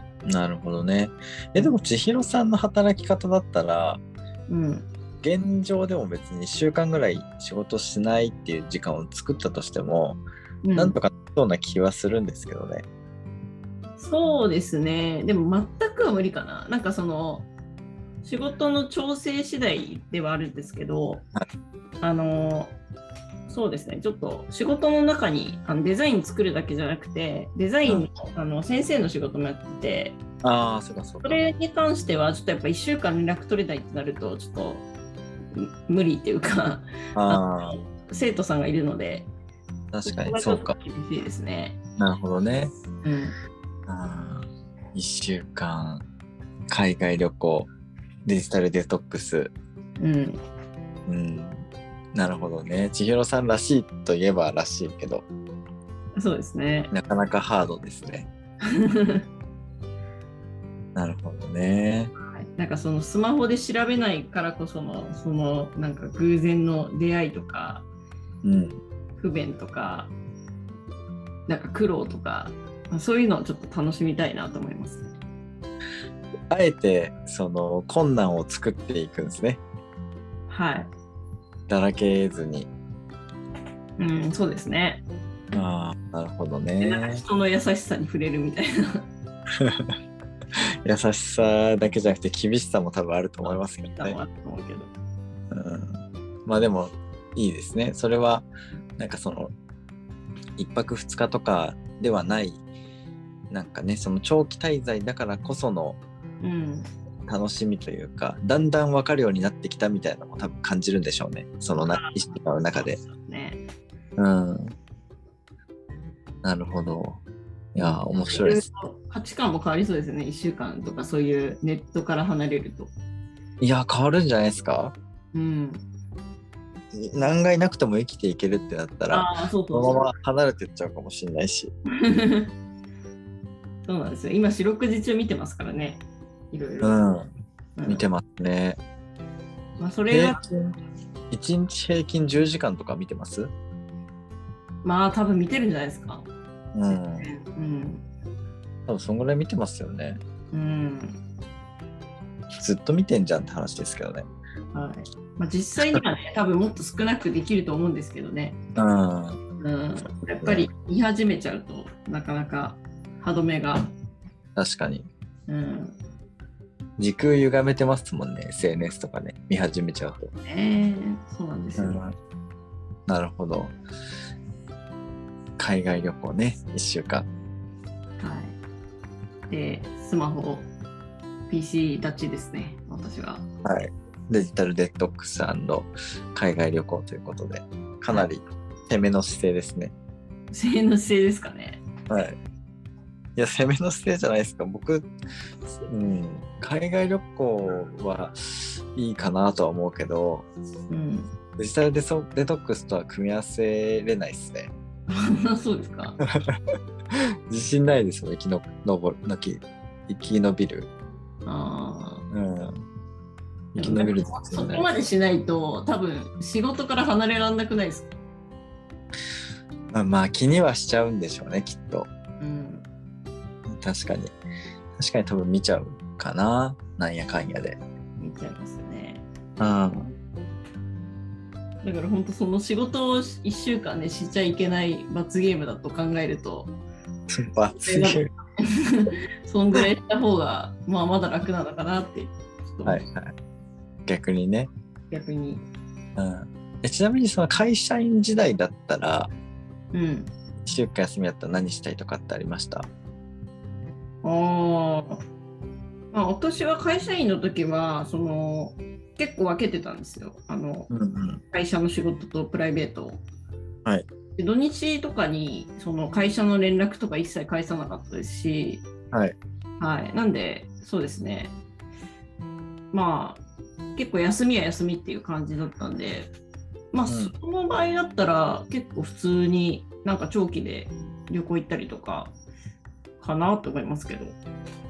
た。なるほどね。え、でも、千尋さんの働き方だったら、うん現状でも別に1週間ぐらい仕事しないっていう時間を作ったとしても、うんなんとかなりそうな気はするんですけどね。そうですね。でも全くは無理かな。なんかその仕事の調整次第ではあるんですけど、はあのそうですね。ちょっと仕事の中にあのデザイン作るだけじゃなくて、デザインの,、あの先生の仕事もやってて、ああ、そうかそうそか。れに関してはちょっとやっぱ1週間連絡取れないってなるとちょっとむ無理っていうか、あ生徒さんがいるので、あ、確かここにがちそょうっとか。厳しいですね。なるほどね。うん。あ1週間、海外旅行、デジタルデトックス。うん。うん。なるほどね。千尋さんらしいといえばらしいけど、そうですね。なかなかハードですね。なるほどね。はいなんかそのスマホで調べないからこそのそのなんか偶然の出会いとかうん。不便とかなんか苦労とかそういうのをちょっと楽しみたいなと思います。あえてその困難を作っていくんですねはい、だらけずにうん、そうですね。ああなるほどでなんかね人の優しさに触れるみたいな。優しさだけじゃなくて厳しさも多分あると思いますけのどねもあると思うけど。うんまあでもいいですねそれはなんかその1泊2日とかではないなんかねその長期滞在だからこそのうん、楽しみというかだんだん分かるようになってきたみたいなのも多分感じるんでしょうねそのな1週間の中で。ね、うん、なるほど。いやー面白いです。ろろ価値観も変わりそうですね、1週間とかそういうネットから離れると。いやー変わるんじゃないですかうん、何がいなくても生きていけるってなったらああ、そうそそうのまそま離れてっちゃうかもしれないし。う。 そうなんですよ。今、四六時中見てますからね、いろいろ。うんうん見てますね。まあ、それ平が、均1日平均10時間とか見てますまあ、多分見てるんじゃないですか。うん。うん。多分そんぐらい見てますよね。うん。ずっと見てんじゃんって話ですけどね。はい。まあ、実際には ね、多分もっと少なくできると思うんですけどね。うん。うん。やっぱり見始めちゃうと、なかなか歯止めが。確かに。うん。時空歪めてますもんね。SNS とかね。見始めちゃうと。ねえそうなんですよ。なるほど。海外旅行ね。1週間。はい。で、スマホ、PC 立ちですね、私は。はい。デジタルデトックス海外旅行ということで。かなり攻めの姿勢ですね。声援の姿勢ですかね。はい。いや、攻めの姿勢じゃないですか。僕、うん、海外旅行はいいかなとは思うけど、うん。 デジタルデソデトックスとは組み合わせれないですね。 そうですか。自信ないですもん、生きのぼる、のき生き延びる。あうん。ー生き延びる自そ信こなまいでしないと、多分仕事から離れらんなくないですか。まあ、まあ、気にはしちゃうんでしょうね、きっと。うん。確かに。確かに多分見ちゃうかな。なんやかんやで。見ちゃいますよね。うん。 だから本当その仕事を1週間ねしちゃいけない罰ゲームだと考える と罰ゲーム。そんぐらいした方がまあまだ楽なのかなってちょっと思うはいはい。逆にね。逆にうんえちなみにその会社員時代だったらうん1週間休みだったら何したいとかってありましたああ。まあ、私は会社員の時は、その、結構分けてたんですよ。あの、うんうん会社の仕事とプライベートを。はいで。土日とかに、その会社の連絡とか一切返さなかったですし、はいはい。なんで、そうですね。まあ、結構休みは休みっていう感じだったんで、まあ、うんその場合だったら、結構普通になんか長期で旅行行ったりとか、かなと思いますけど。